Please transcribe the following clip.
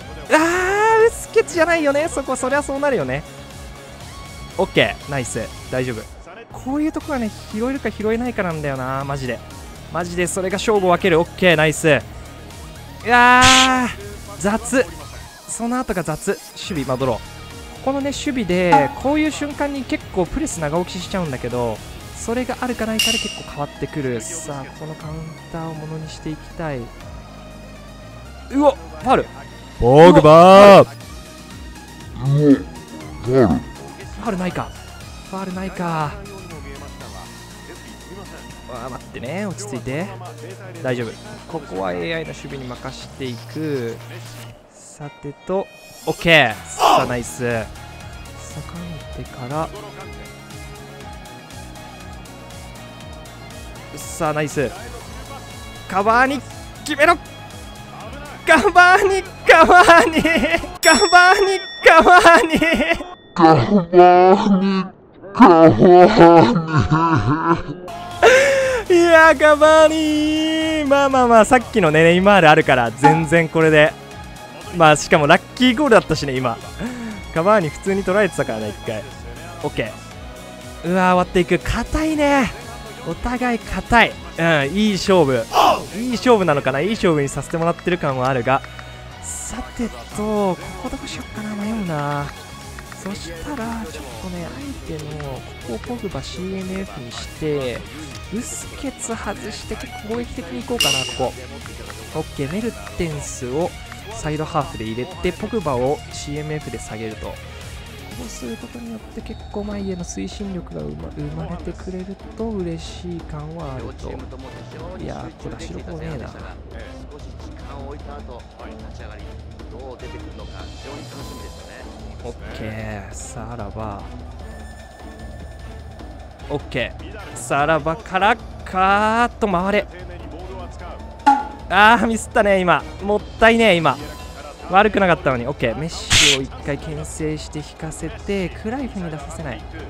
あーブスケツじゃないよね。そこそりゃそうなるよね。オッケーナイス。大丈夫。こういうとこはね拾えるか拾えないかなんだよな。マジで。マジでそれが勝負を分ける。オッケーナイス。いやー雑。その後が雑守備まどろ。このね守備でこういう瞬間に結構プレス長置きしちゃうんだけどそれがあるかないかで結構変わってくる。さあこのカウンターをものにしていきたい。うわファウル。ポグバーファウルないか。ファウルないか。わあ待ってね。落ち着いて。大丈夫。ここは AI の守備に任していくさてと。OK さあナイス。さあカンテから。さあナイス。カバーに決めろ。カバーにカバーに。カバーにカバーに。いやーカバーニー。まあまあまあさっきのねネイマールあるから全然これでまあしかもラッキーゴールだったしね今。カバーニ普通に捉えてたからね一回。オッケー。うわー終わっていく。硬いね。お互い硬い。うんいい勝負。いい勝負なのかな？いい勝負にさせてもらってる感はあるが。さてとここどうしよっかな迷うな。そしたらちょっとねあえてのここをポグバ CNF にしてブスケツ外して結構攻撃的にいこうかなここ。OK メルテンスをサイドハーフで入れてポグバを CMF で下げると。こうすることによって結構前への推進力が生ま生まれてくれると嬉しい感はあると。いやーこれ白方ねえな少し時間を置いた後立ち上がりどう出てくるのか非常に楽しみですよね OK さらば OK さらばからカーッと回れあーミスったね今。もったいねえ今。悪くなかったのに。OK メッシを1回牽制して引かせてクライフに出させない。